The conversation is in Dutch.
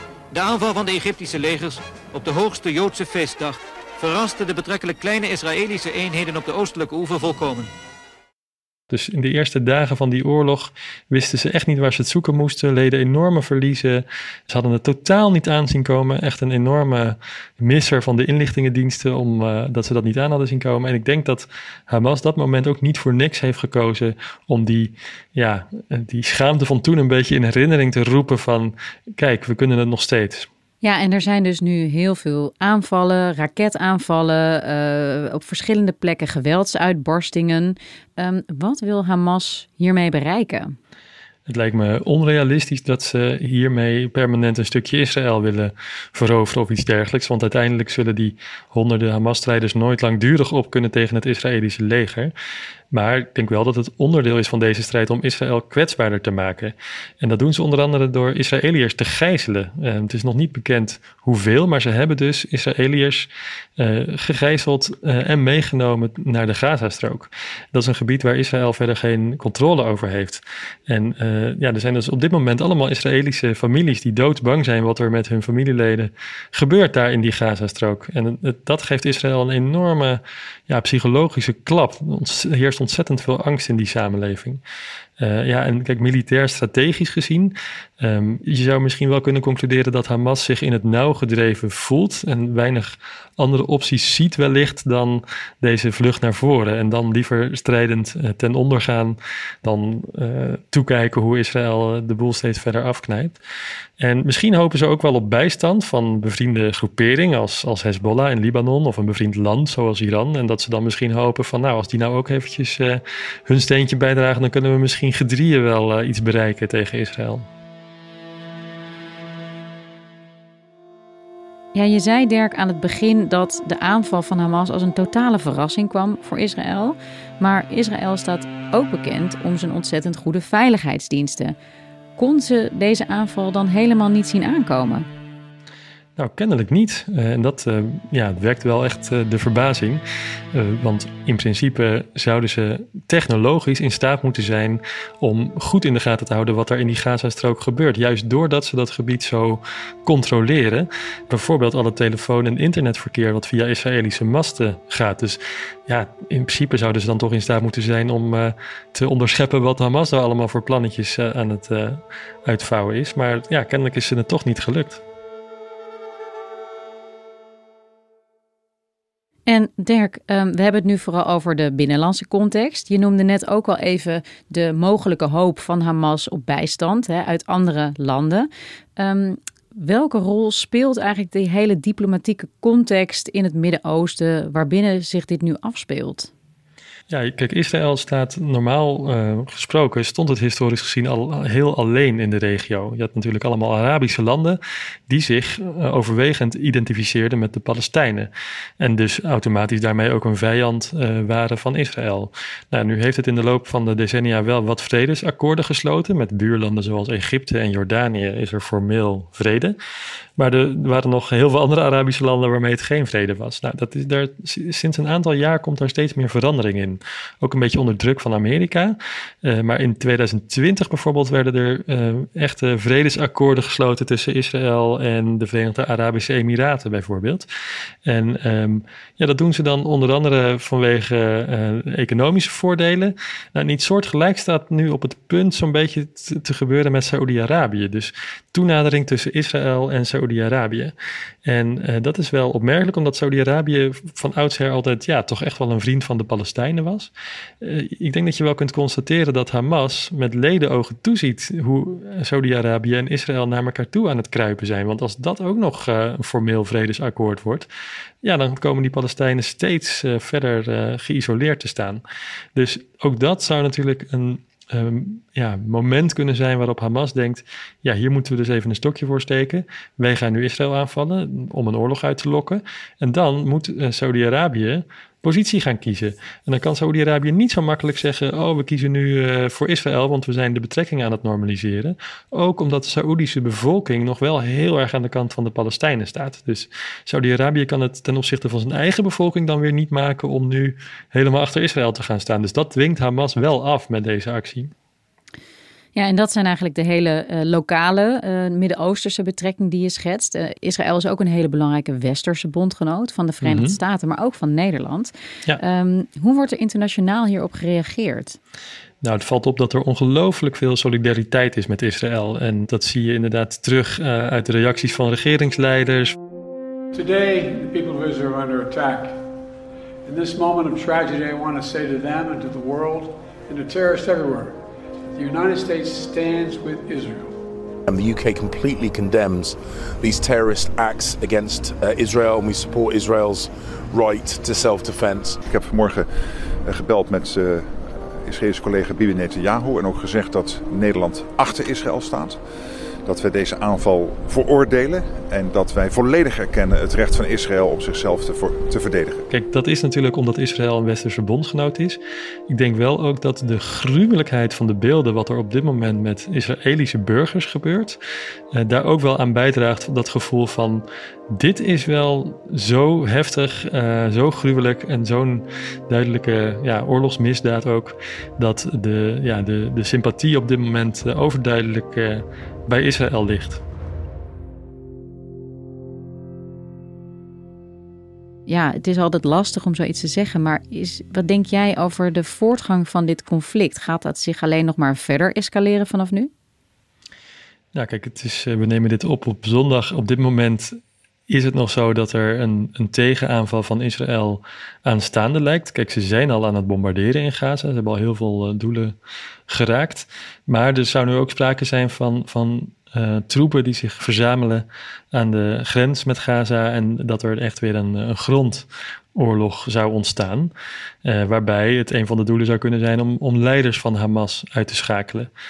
De aanval van de Egyptische legers op de hoogste Joodse feestdag verraste de betrekkelijk kleine Israëlische eenheden op de oostelijke oever volkomen. Dus in de eerste dagen van die oorlog wisten ze echt niet waar ze het zoeken moesten, leden enorme verliezen. Ze hadden het totaal niet aanzien komen. Echt een enorme misser van de inlichtingendiensten, omdat uh, dat ze dat niet aan hadden zien komen. En ik denk dat Hamas dat moment ook niet voor niks heeft gekozen om die, ja, die schaamte van toen een beetje in herinnering te roepen van, kijk, we kunnen het nog steeds. Ja, en er zijn dus nu heel veel aanvallen, raketaanvallen, uh, op verschillende plekken geweldsuitbarstingen. Um, wat wil Hamas hiermee bereiken? Het lijkt me onrealistisch dat ze hiermee permanent een stukje Israël willen veroveren of iets dergelijks. Want uiteindelijk zullen die honderden Hamas-strijders nooit langdurig op kunnen tegen het Israëlische leger. Maar ik denk wel dat het onderdeel is van deze strijd om Israël kwetsbaarder te maken. En dat doen ze onder andere door Israëliërs te gijzelen. Uh, het is nog niet bekend hoeveel, maar ze hebben dus Israëliërs uh, gegijzeld uh, en meegenomen naar de Gazastrook. Dat is een gebied waar Israël verder geen controle over heeft. En ja, er zijn dus op dit moment allemaal Israëlische families die doodsbang zijn wat er met hun familieleden gebeurt daar in die Gazastrook. En dat geeft Israël een enorme ja, psychologische klap. Ontzettend veel angst in die samenleving. Uh, ja, en kijk, militair strategisch gezien, um, je zou misschien wel kunnen concluderen dat Hamas zich in het nauw gedreven voelt en weinig andere opties ziet wellicht dan deze vlucht naar voren. En dan liever strijdend uh, ten onder gaan dan uh, toekijken hoe Israël de boel steeds verder afknijpt. En misschien hopen ze ook wel op bijstand van bevriende groeperingen als, als Hezbollah in Libanon of een bevriend land zoals Iran. En dat ze dan misschien hopen van nou, als die nou ook eventjes hun steentje bijdragen, dan kunnen we misschien gedrieën wel uh, iets bereiken tegen Israël. Ja, je zei Dirk aan het begin dat de aanval van Hamas als een totale verrassing kwam voor Israël. Maar Israël staat ook bekend om zijn ontzettend goede veiligheidsdiensten kon ze deze aanval dan helemaal niet zien aankomen? Nou, kennelijk niet. Uh, en dat uh, ja, werkt wel echt uh, de verbazing. want in principe zouden ze technologisch in staat moeten zijn om goed in de gaten te houden wat er in die Gazastrook gebeurt. Juist doordat ze dat gebied zo controleren. Bijvoorbeeld al het telefoon- en internetverkeer wat via Israëlische masten gaat. Dus ja, in principe zouden ze dan toch in staat moeten zijn om te onderscheppen wat Hamas daar allemaal voor plannetjes aan het uitvouwen is. Maar ja, kennelijk is het toch niet gelukt. En Dirk, um, we hebben het nu vooral over de binnenlandse context. Je noemde net ook al even de mogelijke hoop van Hamas op bijstand uit andere landen. Um, welke rol speelt eigenlijk die hele diplomatieke context in het Midden-Oosten waarbinnen zich dit nu afspeelt? Ja, kijk, Israël staat normaal uh, gesproken, stond het historisch gezien al heel alleen in de regio. Je had natuurlijk allemaal Arabische landen die zich uh, overwegend identificeerden met de Palestijnen. En dus automatisch daarmee ook een vijand uh, waren van Israël. Nou, nu heeft het in de loop van de decennia wel wat vredesakkoorden gesloten. Met buurlanden zoals Egypte en Jordanië is er formeel vrede. Maar er waren nog heel veel andere Arabische landen waarmee het geen vrede was. Nou, dat is daar, sinds een aantal jaar komt daar steeds meer verandering in. Ook een beetje onder druk van Amerika. Uh, maar in 2020 bijvoorbeeld werden er uh, echte vredesakkoorden gesloten tussen Israël en de Verenigde Arabische Emiraten bijvoorbeeld. En um, ja, dat doen ze dan onder andere vanwege uh, economische voordelen. Nou, niet soortgelijk staat nu op het punt zo'n beetje te, te gebeuren met Saoedi-Arabië. Dus toenadering tussen Israël en Saoedi-Arabië. En uh, dat is wel opmerkelijk, omdat Saudi-Arabië van oudsher altijd ja, toch echt wel een vriend van de Palestijnen was. Uh, ik denk dat je wel kunt constateren dat Hamas met ledenogen toeziet hoe Saudi-Arabië en Israël naar elkaar toe aan het kruipen zijn. Want als dat ook nog een formeel vredesakkoord wordt, ja, dan komen die Palestijnen steeds verder geïsoleerd te staan. Dus ook dat zou natuurlijk een um, ja, moment kunnen zijn waarop Hamas denkt: ja, hier moeten we dus even een stokje voor steken. Wij gaan nu Israël aanvallen om een oorlog uit te lokken. En dan moet uh, Saudi-Arabië positie gaan kiezen. En dan kan Saudi-Arabië niet zo makkelijk zeggen: Oh, we kiezen nu uh, voor Israël, want we zijn de betrekkingen aan het normaliseren. Ook omdat de Saoedische bevolking nog wel heel erg aan de kant van de Palestijnen staat. Dus Saudi-Arabië kan het ten opzichte van zijn eigen bevolking dan weer niet maken om nu helemaal achter Israël te gaan staan. Dus dat dwingt Hamas wel af met deze actie. Ja, en dat zijn eigenlijk de hele uh, lokale uh, Midden-Oosterse betrekking die je schetst. Uh, Israël is ook een hele belangrijke westerse bondgenoot van de Verenigde mm -hmm. Staten, maar ook van Nederland. Ja. Um, hoe wordt er internationaal hierop gereageerd? Nou, het valt op dat er ongelooflijk veel solidariteit is met Israël. En dat zie je inderdaad terug uit de reacties van regeringsleiders. Today, the people of Israel are under attack. In this moment of tragedy, I want to say to them and to the world and to terrorists everywhere. The United States stands with Israel. And the UK completely condemns these terrorist acts against uh, Israel and we support Israel's right to self-defense. Ik heb vanmorgen uh, gebeld met uh, Israëlische collega Bibi Netanyahu en ook gezegd dat Nederland achter Israël staat. Dat wij deze aanval veroordelen en dat wij volledig erkennen het recht van Israël om zichzelf te, verdedigen. Kijk, dat is natuurlijk omdat Israël een westerse bondgenoot is. Ik denk wel ook dat de gruwelijkheid van de beelden, wat er op dit moment met Israëlische burgers gebeurt, eh, daar ook wel aan bijdraagt dat gevoel van dit is wel zo heftig, uh, zo gruwelijk en zo'n duidelijke ja, oorlogsmisdaad ook, dat de, ja, de, de sympathie op dit moment overduidelijk uh, bij Israël ligt. Ja, het is altijd lastig om zoiets te zeggen, maar is, wat denk jij over de voortgang van dit conflict? Gaat dat zich alleen nog maar verder escaleren vanaf nu? Ja, kijk, het is, we nemen dit op op zondag. Op dit moment is het nog zo dat er een, een tegenaanval van Israël aanstaande lijkt. Kijk, ze zijn al aan het bombarderen in Gaza. Ze hebben al heel veel uh, doelen geraakt. Maar er zou nu ook sprake zijn van, van uh, troepen die zich verzamelen aan de grens met Gaza. En dat er echt weer een, een grondoorlog zou ontstaan. Uh, waarbij het een van de doelen zou kunnen zijn om, om leiders van Hamas uit te schakelen.